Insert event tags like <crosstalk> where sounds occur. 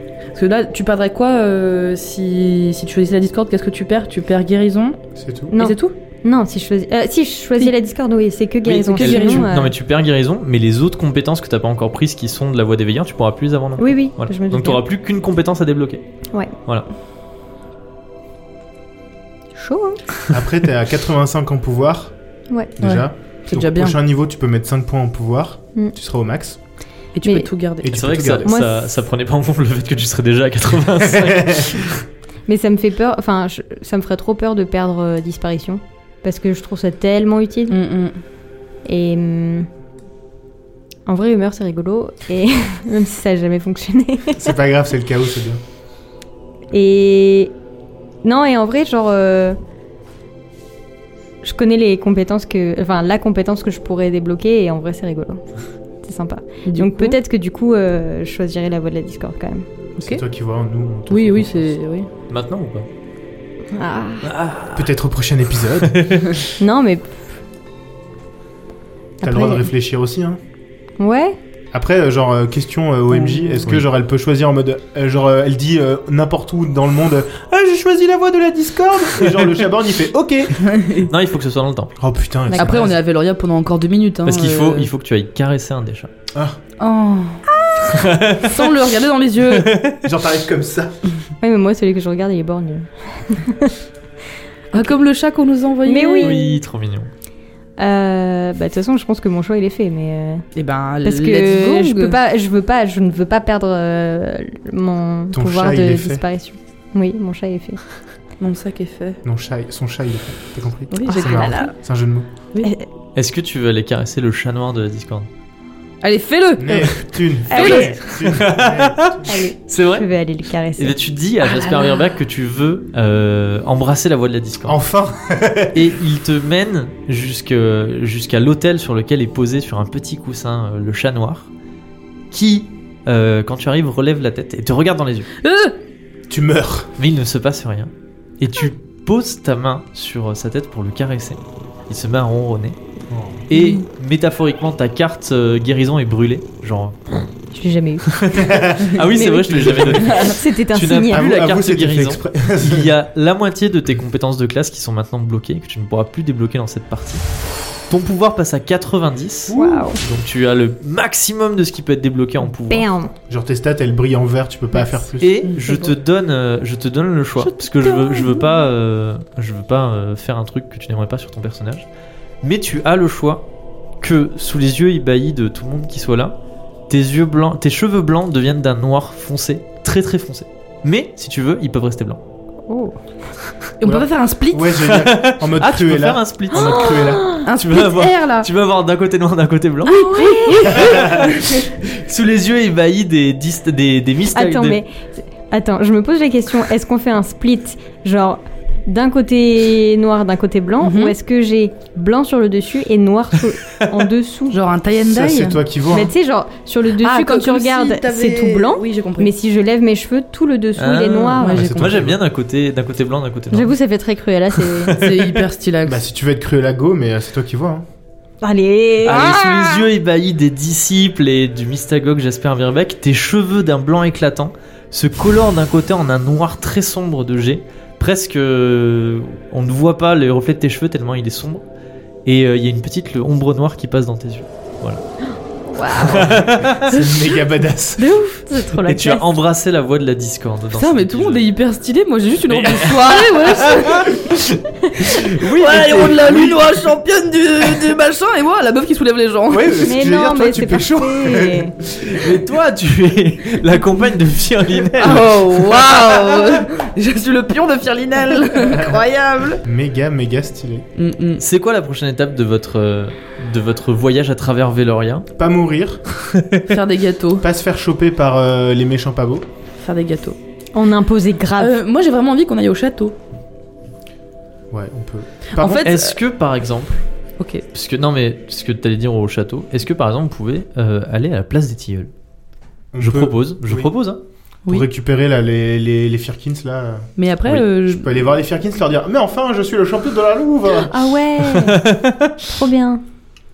Parce que là, tu perdrais quoi euh, si, si tu choisissais la Discord Qu'est-ce que tu perds Tu perds guérison C'est tout. et Non, c'est tout Non, si je choisis, euh, si je choisis la discorde, oui, c'est que guérison. Elle- Sinon, tu- euh, Non, mais tu perds guérison, mais les autres compétences que t'as pas encore prises qui sont de la voie des veilleurs, tu pourras plus les avoir non plus. Oui, oui, Voilà. je me doute Donc bien. t'auras plus qu'une compétence à débloquer. Chaud, hein Après, t'es à 85 en pouvoir, Ouais. déjà. C'est Donc, déjà bien. Au prochain niveau, tu peux mettre 5 points en pouvoir, Mm. tu seras au max. Et tu Mais- peux tout garder. Et tu C'est peux vrai tout que ça, garder. Moi, ça, c'est- ça prenait pas en compte le fait que tu serais déjà à 85. Mais ça me fait peur, enfin, je- ça me ferait trop peur de perdre euh, disparition. Parce que je trouve ça tellement utile. Mm, mm. Et. hum, en vrai, humeur, c'est rigolo. Et <laughs> même si ça a jamais fonctionné. c'est pas grave, c'est le chaos, c'est bien. Et. Non, et en vrai, genre. euh, Je connais les compétences que. Enfin, la compétence que je pourrais débloquer, et en vrai, c'est rigolo. c'est sympa. Du Donc coup- peut-être que du coup, euh, je choisirais la voie de la Discord quand même. C'est toi qui vois, nous. on te Oui, fait oui, confiance. c'est. Oui. Maintenant ou pas Ah. Peut-être au prochain épisode. Non, mais. T'as le droit de réfléchir aussi, hein. Ouais, Après, euh, genre, euh, question euh, OMJ, est-ce que Oui. genre elle peut choisir en mode. euh, genre, euh, elle dit euh, n'importe où dans le monde euh, Ah, j'ai choisi la voie de la Discord Et genre, le chaborn il fait OK Non, il faut que ce soit dans le temps. Oh putain, D'accord. Après, on est à Veloria pendant encore deux minutes. hein, Parce qu'il euh. faut, il faut que tu ailles caresser un des chats. Ah. <laughs> Oh. Sans le regarder dans les yeux. c'est- Genre, t'arrives comme ça. ouais, mais moi, celui que je regarde, il est borgne. Ah, comme le chat qu'on nous a envoyé. Mais oui. Oui, trop mignon. Euh, bah, de toute façon, je pense que mon choix, il est fait, mais. euh, Et ben, Parce que let's go. je peux pas, je veux pas, je ne veux pas perdre euh, mon Ton pouvoir chat, il de est fait. disparition. Oui, mon chat est fait. Mon sac est fait. Non, chat, son chat, il est fait. T'as compris Oui, Ah, C'est j'ai marrant. compris. C'est un jeu de mots. Est-ce que tu veux aller caresser le chat noir de la Discord Allez, fais-le. Neptune Ah oui. <laughs> Neptune. Allez, C'est je vrai vais aller le et caresser. bien, Eh ben, tu dis à Jasper Birback que tu veux euh, embrasser la voie de la Discord. Enfin Et il te mène jusque- jusqu'à l'hôtel sur lequel est posé sur un petit coussin euh, le chat noir, qui, euh, quand tu arrives, relève la tête et te regarde dans les yeux. Euh, Tu meurs Mais il ne se passe rien. Et tu poses ta main sur euh, sa tête pour le caresser. Il se met à ronronner. Et métaphoriquement, ta carte euh, guérison est brûlée. Genre. Je l'ai <laughs> jamais eu. Ah oui, c'est vrai, je te l'ai jamais donné. C'était un Tu n'as signe. pas- Avoue- la avoue, carte c'était fait guérison. exprès. <laughs> Il y a la moitié de tes compétences de classe qui sont maintenant bloquées, que tu ne pourras plus débloquer dans cette partie. Ton pouvoir passe à 90. Waouh. Donc tu as le maximum de ce qui peut être débloqué en pouvoir. Bam. Genre, tes stats, elles brillent en vert, tu peux pas faire plus. Et Mm, je c'est te donne, euh, je te donne le choix parce que je veux, je veux pas, euh, je veux pas euh, faire un truc que tu n'aimerais pas sur ton personnage. Mais tu as le choix que sous les yeux ébahis de tout le monde qui soit là, tes yeux blancs, tes cheveux blancs deviennent d'un noir foncé, très très foncé. Mais si tu veux, ils peuvent rester blancs. Oh. On peut Ouais. pas faire un split Ouais, je veux dire, en mode Ah, tu peux faire Cruella. un Oh, split. En mode Cruella. Un tu split veux avoir- air là. Tu vas avoir d'un côté noir, d'un côté blanc. <laughs> Sous les yeux ébahis des dis- des des mystères. Attends, des- mais attends, je me pose la question est-ce qu'on fait un split, genre d'un côté noir, d'un côté blanc, Mhm. ou est-ce que j'ai blanc sur le dessus et noir sur- en <laughs> dessous Genre un tie and Ça, dye. c'est toi qui vois. Mais hein. tu sais, genre sur Ah, le dessus, quand tu regardes, c'est tout blanc, Oui, j'ai <laughs> compris. mais si je lève mes cheveux, tout le dessous il est Ah, noir. ouais, j'ai Moi compris. j'aime bien d'un côté d'un côté blanc, d'un côté noir. J'avoue, ça fait très cruel là. C'est c'est hyper stylax. Bah, si tu veux être Cruella Go, mais euh, c'est toi qui vois. hein. allez. Ah, et sous les yeux ébahis des disciples et du mystagogue Jasper Virbeck, tes cheveux d'un blanc éclatant se colorent d'un côté en un noir très sombre de jet. Presque, euh, on ne voit pas le reflet de tes cheveux tellement il est sombre. Et euh, il y a une petite le- ombre noire qui passe dans tes yeux. C'est méga <laughs> badass. C'est trop la et tu classe. as embrassé la voix de la discorde. dans Putain, ce mais petit tout le monde jeu. est hyper stylé. Moi, j'ai juste une <laughs> robe de soirée, ouais. Oui, mais héros t'es- de la lune, ouais, championne du, du machin, et moi, la meuf qui soulève les gens. Ouais, mais ce que Mais je veux non, dire, toi, mais tu c'est peux chaud. parfait. mais toi, tu es la compagne de Firlinel. <laughs> Oh waouh Je suis le pion de <laughs> Firlinel Incroyable <laughs> Méga, méga stylé. Mm, C'est quoi la prochaine étape de votre, euh, de votre voyage à travers Veloria Pas mourir, Faire des gâteaux, pas se faire choper par euh, les méchants pas beaux. faire des gâteaux. On imposait grave. Euh, moi j'ai vraiment envie qu'on aille au château. Ouais, on peut. Par en contre, fait, euh, Est-ce que par exemple, ok. Parce que non, mais ce que tu allais dire au château, est-ce que par exemple vous pouvez euh, aller à la place des tilleuls on Je peut- propose, je oui. propose. Hein. Pour Oui. récupérer là, les, les, les Firkins, là. euh, Mais après, Oui. euh, je- Je peux aller voir les Firkins, leur dire Mais enfin, je suis le champion de la Louvre Ah ouais. trop bien.